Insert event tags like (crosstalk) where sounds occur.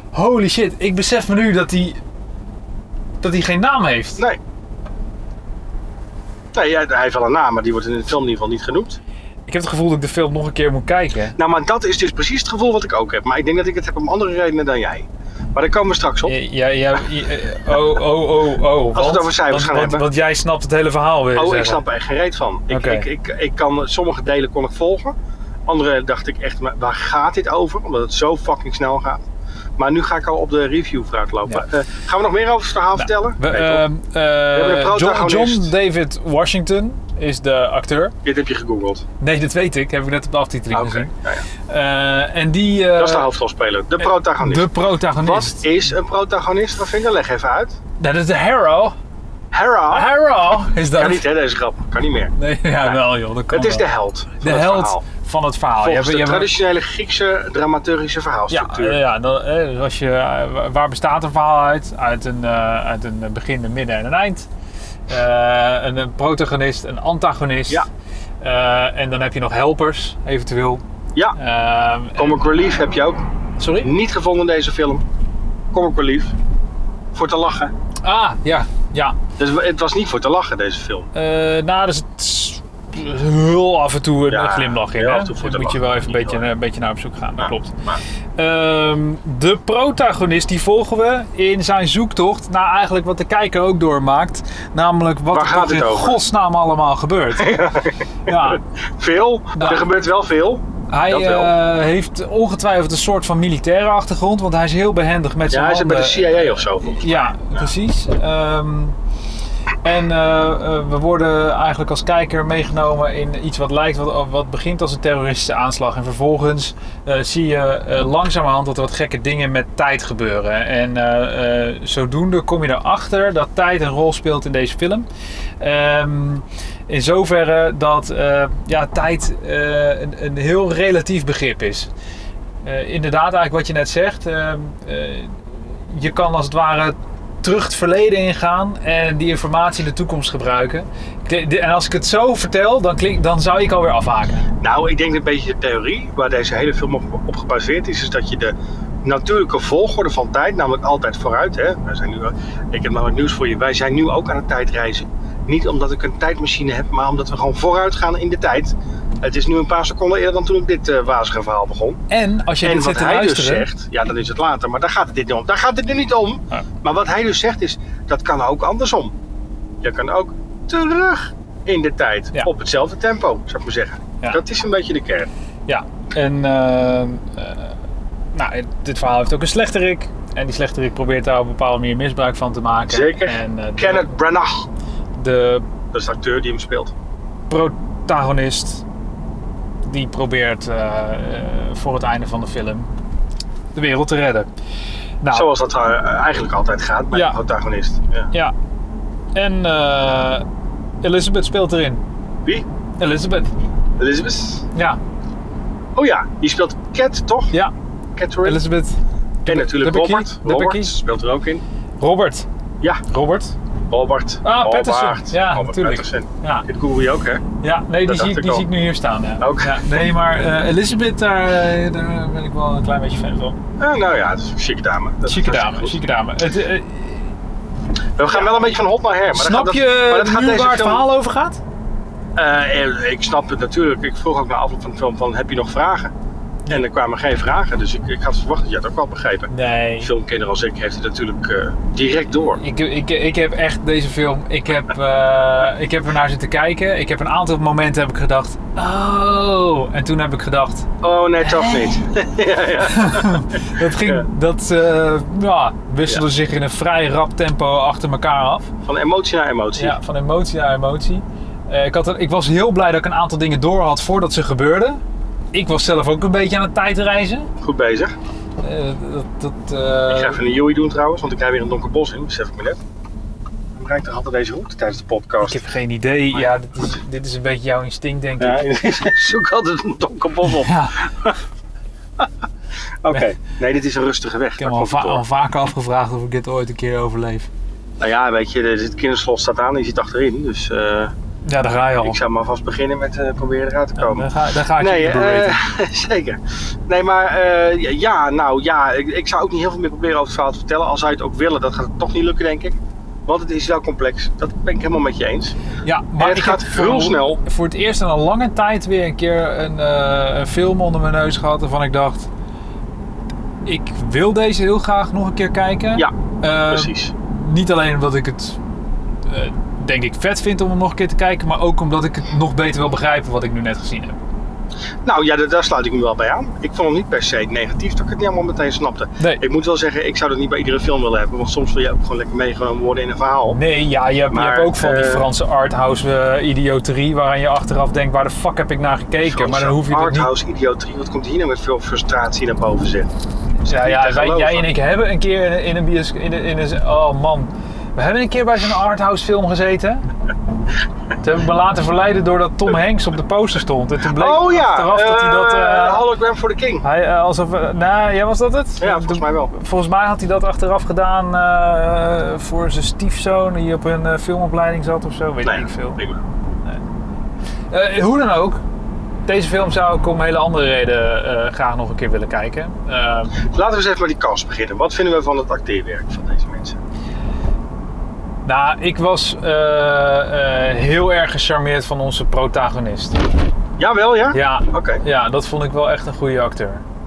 Holy shit, ik besef me nu dat hij. dat hij geen naam heeft. Nee. Nee, hij hij heeft wel een naam, maar die wordt in de film in ieder geval niet genoemd. Ik heb het gevoel dat ik de film nog een keer moet kijken. Nou, maar dat is dus precies het gevoel wat ik ook heb. Maar ik denk dat ik het heb om andere redenen dan jij. Maar daar komen we straks op. Ja, ja, ja, oh, oh, oh, oh. Als we het over cijfers want, gaan want, hebben. Want jij snapt het hele verhaal weer. Oh, ik snap er echt geen reet van. Ik, Oké. ik, ik, ik kan, sommige delen kon ik volgen. Andere dacht ik echt, maar waar gaat dit over? Omdat het zo fucking snel gaat. Maar nu ga ik al op de review vooruitlopen. Eh, gaan we nog meer over het verhaal vertellen? Nou, We, Nee, toch? ehm, eh, hebben een John, John protagonist. David Washington is de acteur. Dit heb je gegoogeld. Nee, dat weet ik. Heb ik net op de aftiteling Oké. gezien. Nou ja, Eh, en die... eh, dat is de dus. hoofdrolspeler. De protagonist. De protagonist. Wat is een protagonist? Ravinder, leg even uit. Dat is de hero. Hera. Hera is dat. Kan Ah. niet, hè, deze grap. Kan niet meer. Nee, (laughs) ja, wel joh. Dat kan Het is de wel. held. van De het held verhaal. van het verhaal. Volgens Je hebt- je de hebt- traditionele Griekse dramaturgische ja, verhaalstructuur. eh, ja dan, eh, dus als je, eh, wa- waar bestaat een verhaal uit? Uit een, eh, uit een begin, een midden en een eind. Eh, een, een protagonist, een antagonist. Ja. Eh, en dan heb je nog helpers, eventueel. Ja. Ehm, en- Comic Relief heb je ook sorry? niet gevonden in deze film. Comic Relief. Voor te lachen. Ah, ja. ja. Dus het was niet voor te lachen, deze film. Eh, nou, dus het is heel af en toe een Ja, glimlach in. heel hè? af en toe voor Daar te moet je wel lachen. even een beetje, Ja. een beetje naar op zoek gaan. Dat Ja. klopt. Maar Ehm, de protagonist die volgen we in zijn zoektocht naar eigenlijk wat de kijker ook doormaakt. Namelijk wat Waar er gaat toch in het over? godsnaam allemaal (laughs) gebeurt. ja, veel. Nou. Er gebeurt wel veel. hij Dat wel. eh, heeft ongetwijfeld een soort van militaire achtergrond, want hij is heel behendig met zijn Ja, hij zit bij de handen. CIA of zo. volgens mij. Ja, precies. Ehm, en eh, eh, we worden eigenlijk als kijker meegenomen in iets wat lijkt, wat, oh, wat begint als een terroristische aanslag. En vervolgens eh, zie je eh, langzamerhand dat er wat gekke dingen met tijd gebeuren. En eh, eh, zodoende kom je erachter dat tijd een rol speelt in deze film. Ehm, in zoverre dat eh, ja, tijd eh, een, een heel relatief begrip is. Eh, inderdaad, eigenlijk wat je net zegt. ehm, eh, je kan als het ware terug het verleden ingaan en die informatie in de toekomst gebruiken. De- de- En als ik het zo vertel, dan, klink, dan zou ik alweer afhaken. Nou, ik denk dat een beetje de theorie waar deze hele film op, op gebaseerd is, is dat je de natuurlijke volgorde van tijd, namelijk altijd vooruit. Hè? Wij zijn nu, wel- ik heb namelijk nieuws voor je. Wij zijn nu ook aan het tijdreizen. Niet omdat ik een tijdmachine heb, maar omdat we gewoon vooruit gaan in de tijd. Het is nu een paar seconden eerder dan toen ik dit eh wazige verhaal begon. En als je en dit wat zit te hij dus luisteren... zegt, ja, dan is het later, maar daar gaat het dit niet om. Daar gaat het er niet om. Ja. Maar wat hij dus zegt is, dat kan ook andersom. Je kan ook terug in de tijd, Ja. op hetzelfde tempo, zou ik maar zeggen. Ja. Dat is een beetje de kern. Ja, en eh, eh, nou, dit verhaal heeft ook een slechterik. En die slechterik probeert daar op een bepaalde manier misbruik van te maken. Zeker. En eh, de, Kenneth Branagh, de dat is de acteur die hem speelt. protagonist die probeert eh, eh, voor het einde van de film de wereld te redden. Nou, Zoals dat eh, eigenlijk altijd gaat bij Ja. de protagonist. Ja. Ja. En eh Elizabeth speelt erin. Wie? Elizabeth. Elizabeth? Ja. Oh ja, die speelt Cat, toch? Ja. Catherine. Elizabeth. en natuurlijk Debicki. Robert. Debicki. Robert speelt er ook in. Robert. Ja, Robert. Robert. Ah, Robert. Patterson. Ja, Robert natuurlijk. Patterson. Ja. Dit Koeri ook, hè? Ja, nee, die, dacht zie, ik- ik die al. Oh. zie ik nu hier staan. Ja. Ook. (laughs) Ja, nee, maar eh, Elizabeth, daar, eh, daar ben ik wel een klein beetje fan van. Ah, nou ja, het is een chique dame. Dat is Chique hartstikke dame, goed. chique dame. Het, eh, We gaan wel een beetje van hot naar her. Maar snap dat, gaat- je maar dat gaat nu deze waar het film- verhaal over gaat? Eh, ik snap het natuurlijk. Ik vroeg ook na afloop van de film van, heb je nog vragen? En er kwamen geen vragen, dus ik, ik had verwacht dat jij het ook wel begrepen. Nee. filmkenner als ik heeft het natuurlijk eh, direct door. Ik, ik, ik heb echt deze film, ik (laughs) heb, eh ik heb er naar zitten kijken. Ik heb een aantal momenten heb ik gedacht, oh. En toen heb ik gedacht, Oh nee, toch niet. ja, ja. Dat ging, Ja. dat eh, ja, wisselde Ja. zich in een vrij rap tempo achter elkaar af. Van emotie naar emotie. Ja, van emotie naar emotie. Eh, ik, had er- ik was heel blij dat ik een aantal dingen door had voordat ze gebeurden. Ik was zelf ook een beetje aan het tijdreizen. Goed bezig. Eh, dat, dat, eh, Ik ga even een joey doen trouwens, want ik rij weer een donker bos in, besef ik me net. Hoe rijdt er altijd deze route tijdens de ik podcast? heb geen idee. Ja, dit is, dit is een beetje jouw instinct, denk ik. Ja, (laughs) ik zoek altijd een donker bos (laughs) op. Ja, Oké. Nee, dit is een rustige weg. ik heb Daar me al, komt va- het al door. vaker afgevraagd of ik dit ooit een keer overleef. Nou ja, weet je, het kinderslot staat aan en je zit achterin. Dus eh, Ja, daar ga je al. ik zou maar vast beginnen met eh, proberen eruit te komen. Daar ga, daar ga ik Nee, je op beraten. eh, (laughs) zeker. Nee, maar eh, ja, ja, nou ja, ik, ik zou ook niet heel veel meer proberen over het verhaal te vertellen. Al zou je het ook willen, dat gaat toch niet lukken, denk ik. Want het is wel complex. Dat ben ik helemaal met je eens. Ja, maar het ik gaat heb heel voor- snel. Voor het eerst in een lange tijd weer een keer een, eh, een film onder mijn neus gehad waarvan ik dacht. Ik wil deze heel graag nog een keer kijken. Ja, Eh, Precies. Niet alleen omdat ik het eh, denk ik vet vind om hem nog een keer te kijken, maar ook omdat ik het nog beter wil begrijpen wat ik nu net gezien heb. Nou ja, daar, daar sluit ik me wel bij aan. Ik vond het niet per se negatief dat ik het niet allemaal meteen snapte. Nee. Ik moet wel zeggen, ik zou dat niet bij iedere film willen hebben. Want soms wil je ook gewoon lekker meegenomen worden in een verhaal. Nee, ja, je, hebt- je Maar, hebt ook van die eh, Franse arthouse eh, idioterie waaraan je achteraf denkt waar de fuck heb ik naar gekeken. Maar dan hoef je dat niet eh, Arthouse idioterie. Wat komt hier nou met veel frustratie naar boven zitten? Ja, ja, wij- jij en ik. ik hebben een keer in, in een bioscoop. In, een- in een, oh man. We hebben een keer bij zo'n arthouse film (laughs) gezeten. Toen heb ik me laten verleiden doordat Tom Hanks op de poster stond. En toen bleek Oh ja, achteraf dat hij dat... eh, eh, Hologram for the King. hij, eh, alsof, eh, nou, jij was dat het? Ja, volgens mij wel. Volgens mij had hij dat achteraf gedaan eh, voor zijn stiefzoon die op een eh, filmopleiding zat of zo. Weet ik veel. prima. Eh, hoe dan ook, deze film zou ik om hele andere reden eh, graag nog een keer willen kijken. Eh, Laten we eens even met die kast beginnen. Wat vinden we van het acteerwerk van deze mensen? nou, ik was eh, eh, heel erg gecharmeerd van onze protagonist. Jawel, ja? Ja, Oké. ja, dat vond ik wel echt een goede acteur.